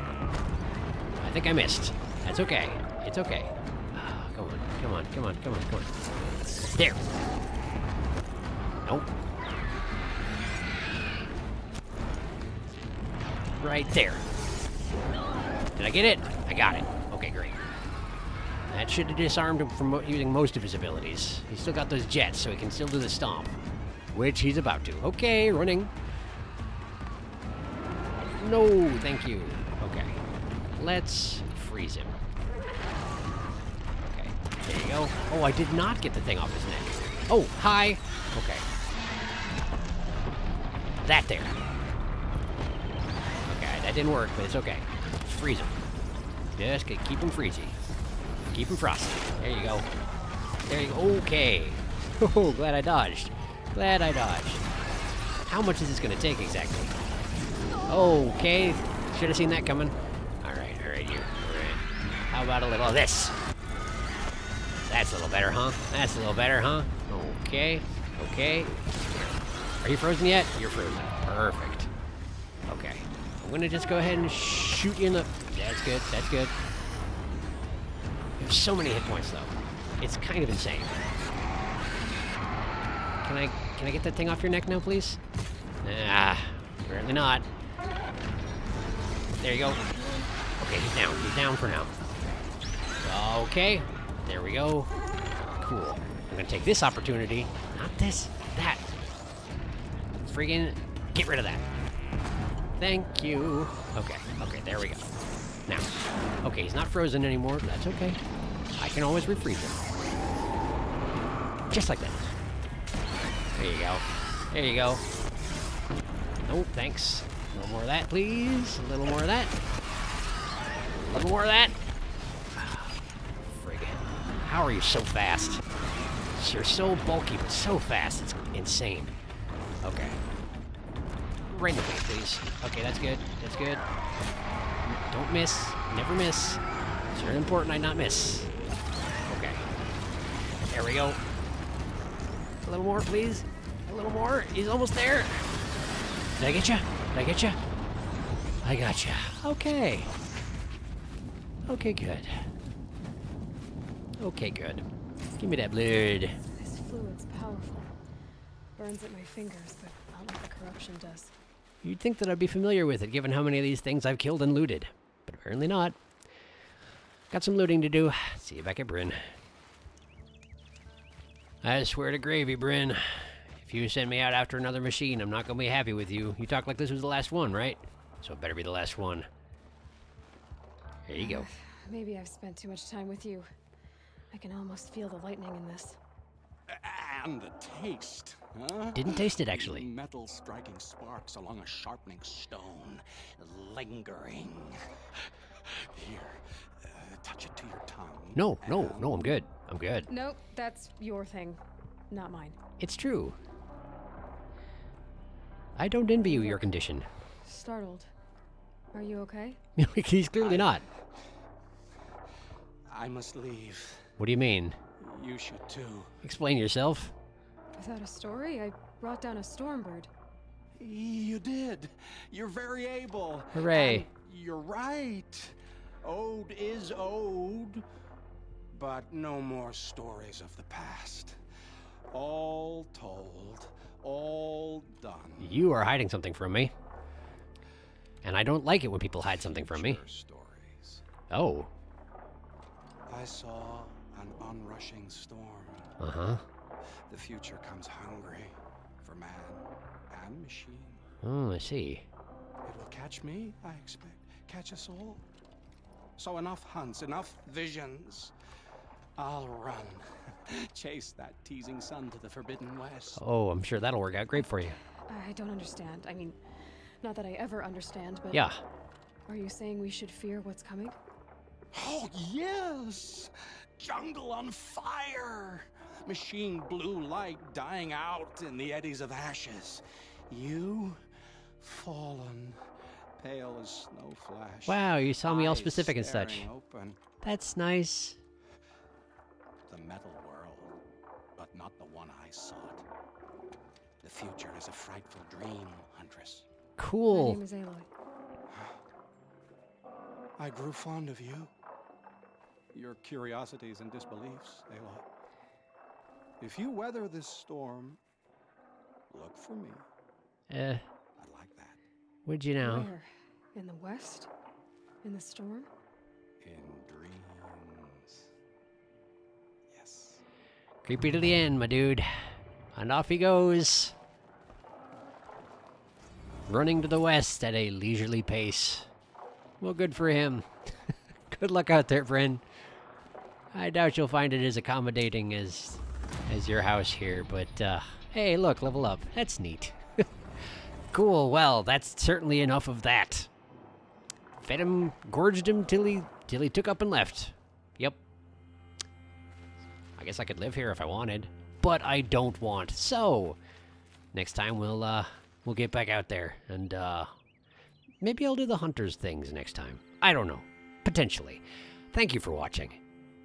I think I missed. That's okay. It's okay. Ah, come on, come on, come on, come on, come on. There. Nope. Right there. Did I get it? I got it. Okay, great. That should have disarmed him from using most of his abilities. He's still got those jets, so he can still do the stomp. Which he's about to. Okay, running. No, thank you. Okay. Let's freeze him. Okay, there you go. Oh, I did not get the thing off his neck. Oh, hi. Okay. That there. Okay, that didn't work, but it's okay. Freeze him. Just keep him freezy. Keep him frosty. There you go. There you go. Okay. Oh, glad I dodged. Glad I dodged. How much is this gonna take exactly? Okay. Should have seen that coming. Alright, alright, you. Alright. How about a little of this? That's a little better, huh? That's a little better, huh? Okay. Okay. Are you frozen yet? You're frozen. Perfect. Okay. I'm gonna just go ahead and shoot you in the. That's good. That's good. Have so many hit points, though. It's kind of insane. Can I can I get that thing off your neck now, please? Ah, apparently not. There you go. Okay, he's down. He's down for now. Okay, there we go. Cool. I'm gonna take this opportunity. Not this. That. Friggin' get rid of that. Thank you. Okay, okay, there we go. Now, okay, he's not frozen anymore. That's okay. I can always refreeze him. Just like that. There you go. There you go. No, thanks. A little more of that, please. A little more of that. A little more of that. Ah, friggin'. How are you so fast? You're so bulky, but so fast. It's insane. Okay. Right the please. Okay, that's good. That's good. Don't miss. Never miss. It's very important I not miss. There we go. A little more, please. A little more. He's almost there. Did I get you? Did I get you? I got you. Okay. Okay, good. Okay, good. Give me that blood. This fluid's powerful. Burns at my fingers, but not like the corruption does. You'd think that I'd be familiar with it, given how many of these things I've killed and looted. But apparently not. Got some looting to do. See you back at Brin. I swear to gravy, Brin. If you send me out after another machine, I'm not gonna be happy with you. You talk like this was the last one, right? So it better be the last one. There you go. Maybe I've spent too much time with you. I can almost feel the lightning in this. And the taste, huh? Didn't taste it, actually. Metal striking sparks along a sharpening stone, lingering. Here, touch it to your tongue. No, no, no, um, I'm good. I'm good. Nope, that's your thing, not mine. It's true. I don't envy you your condition. Startled. Are you okay? He's clearly not. I must leave. What do you mean? You should too. Explain yourself. Without a story, I brought down a stormbird. You did. You're very able. Hooray. And you're right. Ode is ode. But no more stories of the past. All told, all done. You are hiding something from me. And I don't like it when people hide something from me. Stories. Oh. I saw an onrushing storm. Uh huh. The future comes hungry for man and machine. Oh, I see. It will catch me, I expect. Catch us all. So enough hunts, enough visions. I'll run. Chase that teasing sun to the forbidden west. Oh, I'm sure that'll work out great for you. I don't understand. I mean, not that I ever understand, but Yeah. are you saying we should fear what's coming? Oh, yes! Jungle on fire! Machine blue light dying out in the eddies of ashes. You, fallen, pale as snow flash. Wow, you saw me all specific and such. Open. That's nice. The metal world, but not the one I sought. The future is a frightful dream, Huntress. My Cool. name is Aloy. I grew fond of you. Your curiosities and disbeliefs, Aloy. If you weather this storm, look for me. Uh, I like that. would you know? Where? In the west? In the storm? In dreams. Yes. Creepy to the end, my dude. And off he goes. Running to the west at a leisurely pace. Well, good for him. good luck out there, friend. I doubt you'll find it as accommodating as as your house here, but uh, hey, look, level up. That's neat. cool. Well, that's certainly enough of that. Fed him, gorged him till he till he took up and left. Yep. I guess I could live here if I wanted, but I don't want. So, next time we'll uh we'll get back out there and uh maybe I'll do the hunters things next time. I don't know. Potentially. Thank you for watching,